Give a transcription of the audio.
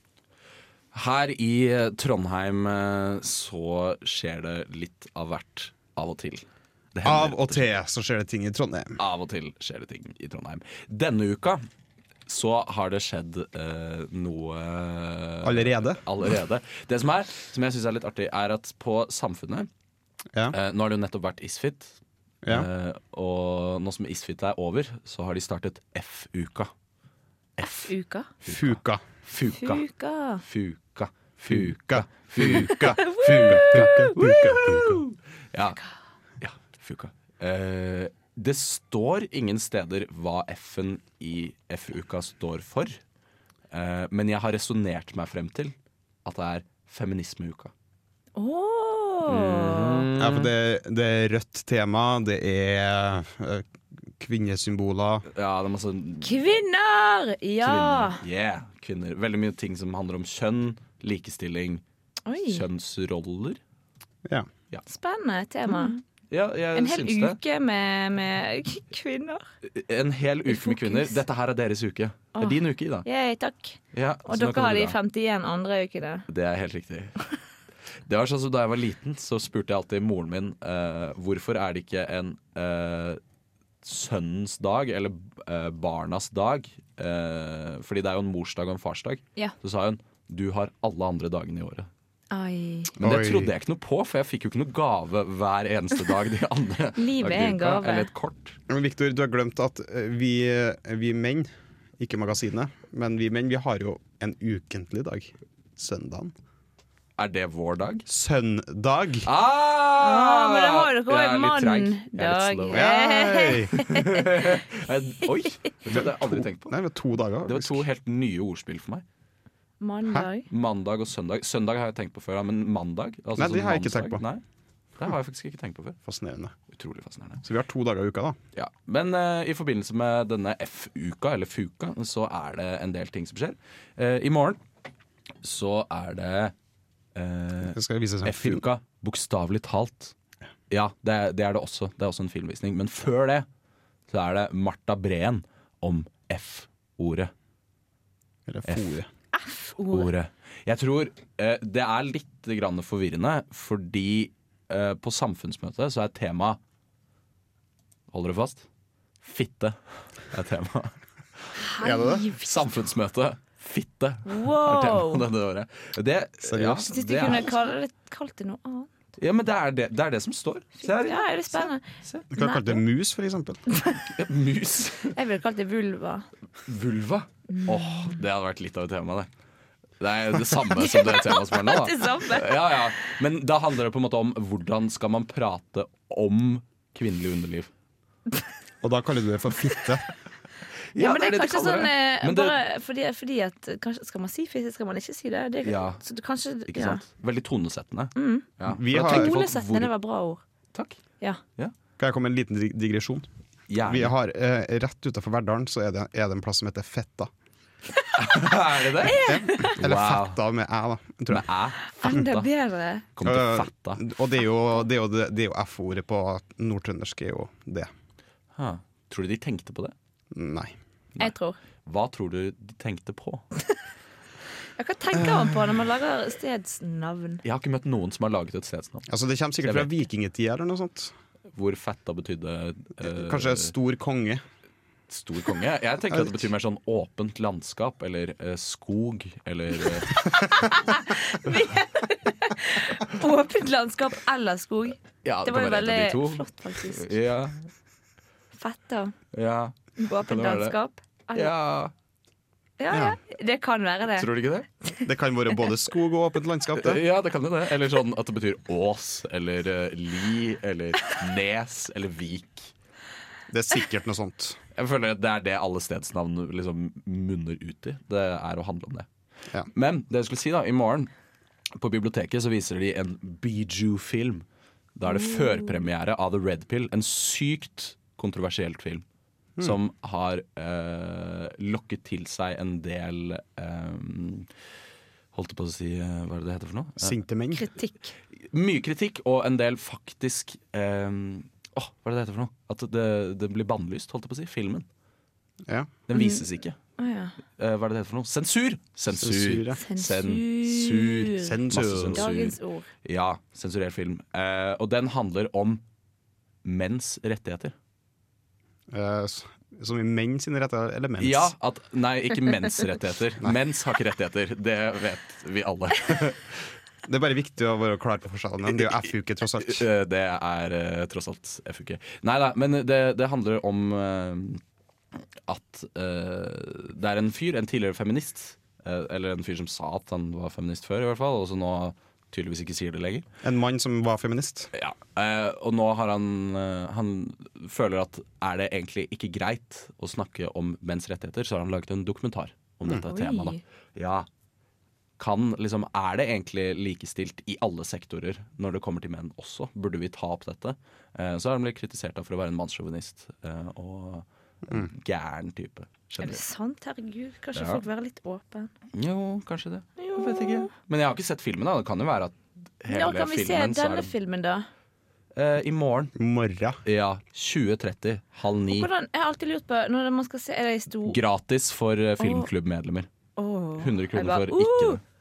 Her i eh, Trondheim eh, så skjer det litt av hvert av og til. Det hender Av og til så skjer det ting i Trondheim. av og til skjer det ting i Trondheim. Denne uka så har det skjedd eh, noe Allerede? Allerede. Det som er, som jeg syns er litt artig, er at på Samfunnet Ja. eh, Nå har det jo nettopp vært Isfit. Ja. eh, og nå som Isfit er over, så har de startet F-uka. Uka. Fuka. Fuka. Uka. Fuka. Fuka. Fuka. Ja. ja fuka. Eh, det står ingen steder hva F-en i F-uka står for. Eh, men jeg har resonnert meg frem til at det er feminismeuka. Mhm. Åh. Ja, Mm. for det, det er rødt tema, det er eh, kvinnesymboler. Ja, det er masse Kvinner! Ja! kvinner. Yeah, kvinner. Veldig mye ting som handler om kjønn, likestilling, Oi, kjønnsroller. Ja. spennende tema. Ja, jeg En hel Mhm. syns det. uke med, med k- kvinner. En hel uke med fokus. kvinner. Dette her er deres uke. Det Åh. er din uke, Ida. Yay, takk. Ja, Og så nå dere kan har du de dra. 51 andre ukene. Det er helt riktig. Det var sånn som Da jeg var liten, så spurte jeg alltid moren min eh, hvorfor er det ikke en eh, sønnens dag eller eh, barnas dag. Eh, fordi det er jo en morsdag og en farsdag. Ja. Så sa hun du har alle andre dagene i året. Ai. Men det Oi. trodde jeg ikke noe på, for jeg fikk jo ikke noe gave hver eneste dag. De andre Livet er dagene i en uka, gave. Eller et kort. Men Victor, du har glemt at eh, vi, vi menn, ikke magasinet, men vi menn, vi har jo en ukentlig dag. Søndagen. Er det vår dag? Søndag! Ah, Ah, men da har dere Jeg er en litt treig. mandag. Jeg er litt slow. Ja. Hei! Jeg- Oi! Det hadde jeg aldri tenkt på. Nei, det var to dager. Det var to helt nye ordspill for meg. Mandag. Mandag og søndag. Søndag har jeg tenkt på før, ja, men mandag altså Nei, det sånn har jeg ikke mannsdag? tenkt på. Nei, det har jeg faktisk ikke tenkt på før. Fascinerende. Utrolig fascinerende. Så vi har to dager i uka, da. Ja. Men eh, i forbindelse med denne F-uka, eller FUKA, så er det en del ting som skjer. Eh, I morgen så er det eh, Jeg skal vise oss en film. F-uka, bokstavelig talt. Ja, det, er- det er det også. Det er også en filmvisning. Men før det så er det Marta Breen om F-ordet. Eller fore. ordet. Jeg tror eh, det er litt grann forvirrende, fordi eh, på samfunnsmøtet så er tema Holder du fast? Fitte er tema. Er det det? Samfunnsmøte. Fitte er tema Wow! denne året. Det, Seriøst? Hvis du det kunne er, kalle det, kalt det noe annet. ja, men det er det, det er det som står. Se her. Ja, er det spennende? Du kan kalle det mus, for eksempel. Ja, Mus. Jeg ville kalt det vulva. Vulva. Mm. Åh, det hadde vært litt av et tema, det. Det er det samme som det temaet som er nå. da. Det samme. Ja, ja. Men da handler det på en måte om hvordan skal man prate om kvinnelig underliv. Og da kaller du det for fitte. Ja, men det er de kanskje kaller sånn eh, Men det- bare fordi, fordi at eh, kanskje, Skal man si fisse, skal man ikke si det? det Ja. Så du kanskje Ikke ja. Mm. sant? Veldig tonesettende. Ja. for Vi da tenker har- folk, hvor- Tonesettende, det var bra ord. Takk. Ja. Kan jeg komme med en liten dig- digresjon? Gjerne. Vi har eh, Rett utenfor Verdalen så er det, er det en plass som heter Fetta. Er det det? Eller Wow. Fetta med æ, da. Tror Med jeg. æ. Enda Fatta. bedre. Kommer til Eh, fatta. Og det er jo, det er jo, det- det er jo F-ordet på nordtrøndersk er jo det. Ha. Tror du de tenkte på det? Nei. Jeg tror. Hva tror du de tenkte på? Ja, hva tenker man på når man lager stedsnavn? Jeg har ikke møtt noen som har laget et stedsnavn Altså Det kommer sikkert fra vikingtida eller noe sånt. hvor fatta betydde eh, Kanskje stor konge. stor konge. Jeg tenker at det betyr mer sånn åpent landskap eller eh, skog eller eh, Åpent landskap eller skog. Ja, Det var jo kan være veldig et av de to. flott, faktisk. Ja, Fetta. ja, det Åpent være det? landskap. Eller ja. Ja, ja. Det kan være det. Tror du ikke det? Det kan være både skog og åpent landskap. Det. Eh, Ja, det kan jo det. Eller sånn at det betyr ås, eller eh, li, eller nes, eller vik. det er sikkert noe sånt. Jeg føler at det er det alle stedsnavn liksom munner ut i. Det er å handle om det. Ja. Men det jeg skulle si da, i morgen på biblioteket så viser de en Biju-film. Da er det førpremiere av The Red Pill. En sykt kontroversielt film. Som har eh, lokket til seg en del eh, Holdt jeg på å si eh, Hva er det det heter for noe? Eh, Sintemeng. Kritikk. mye kritikk og en del faktisk eh, åh, Hva er det det heter for noe? At det, det blir bannlyst, holdt jeg på å si. Filmen. Ja. Den vises ikke. Å ja. Eh, hva er det det heter for noe? Sensur! Sensur. Sensur, ja. Sensur. Sensur. Masse sensur. Dagens ord. Ja, sensurert film. Eh, og den handler om menns rettigheter. Eh, s- som i menn sine retter, eller mens. Ja, at, Nei, ikke menns rettigheter. Mens har ikke rettigheter. Det vet vi alle. Det er bare viktig å være klar på forskjellen. Det er jo F-uke, tross alt. Eh, Det er eh, tross alt FUK. Nei da, men det, det handler om eh, at eh, det er en fyr, en tidligere feminist, eh, eller en fyr som sa at han var feminist før, i hvert fall, og som nå tydeligvis ikke sier det lenger. En mann som var feminist. Ja, eh, og nå har han eh, Han føler at er det egentlig ikke greit å snakke om menns rettigheter, så har han laget en dokumentar om dette Mm. Oi. temaet. da. Ja. Kan, liksom, er det egentlig likestilt i alle sektorer når det kommer til menn også? Burde vi ta opp dette? Eh, så har han blitt kritisert da, for å være en mannssjåvinist eh, og en gæren type. Er det generelt. sant? Herregud, kanskje Ja. folk være litt åpen. Jo, kanskje det. Jeg vet ikke. Men jeg har ikke sett filmen. da Det kan jo være at hele Når kan vi se filmen, så er denne det, filmen, da? eh, I morgen. Morra. Ja. 20.30. Halv ni. Hvordan, jeg har alltid lurt på når man skal se Er det i stor Gratis for eh, filmklubbmedlemmer. Åh. 100 Jeg kroner bare, for ikke uh, det.